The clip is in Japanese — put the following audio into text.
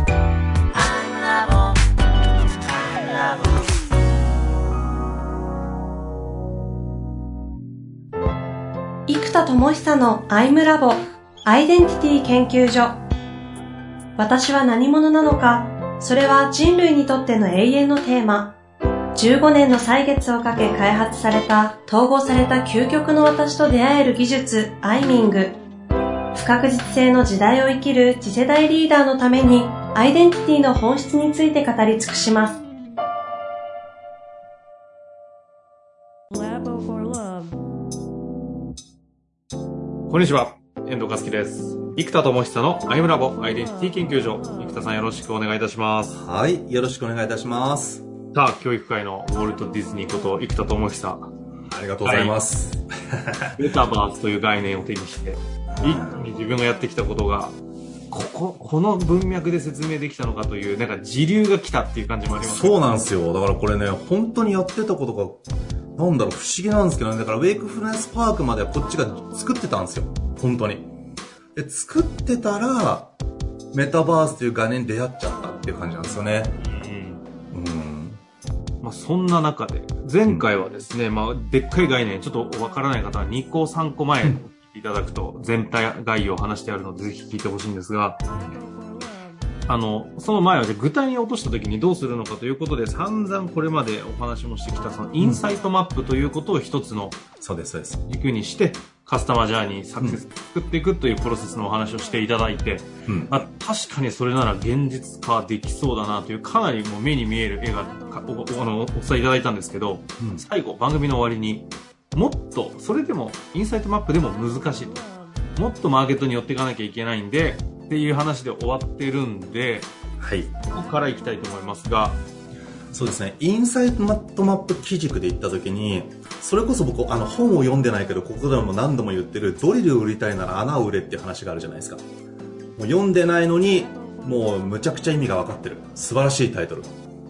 生田智久のアイムラボアイデンティティ研究所。私は何者なのかそれは人類にとっての永遠のテーマ。15年の歳月をかけ開発された統合された究極の私と出会える技術アイミング。不確実性の時代を生きる次世代リーダーのためにアイデンティティの本質について語り尽くします。こんにちは、遠藤和樹です。生田智久のアイムラボアイデンティティ研究所。生田さんよろしくお願いいたします。はい、よろしくお願いいたします。さあ、教育界のウォルト・ディズニーこと生田智久。ありがとうございます。はい、メタバースという概念を手にして、一気に自分がやってきたことが、ここ、この文脈で説明できたのかという、なんか時流が来たっていう感じもあります、ね、そうなんですよ。だからこれね、本当にやってたことが、なんだろう、不思議なんですけどね。だからウェイクフルネスパークまではこっちが作ってたんですよ。本当に。で、作ってたら、メタバースという概念に出会っちゃったっていう感じなんですよね。うん。うん。まあ、そんな中で、前回はですね、うん、まあ、でっかい概念、ちょっとわからない方は2個3個前いただくと全体概要を話してあるのでぜひ聞いてほしいんですが、あの、その前はじゃ具体に落とした時にどうするのかということで散々これまでお話もしてきたそのインサイトマップということを一つのそうです、そうです。軸にしてカスタマージャーニーサクセス作っていくというプロセスのお話をしていただいて、うん、まあ、確かにそれなら現実化できそうだなというかなりもう目に見える絵がおあのお伝えいただいたんですけど、うん、最後番組の終わりにもっとそれでもインサイトマップでも難しい。ともっとマーケットに寄っていかなきゃいけないんでっていう話で終わってるんで、はい、ここからいきたいと思いますが。そうですね。インサイトマップ基軸で言った時にそれこそ僕あの本を読んでないけどここでも何度も言ってるドリルを売りたいなら穴を売れっていう話があるじゃないですか。もう読んでないのにもうむちゃくちゃ意味が分かってる。素晴らしいタイトル。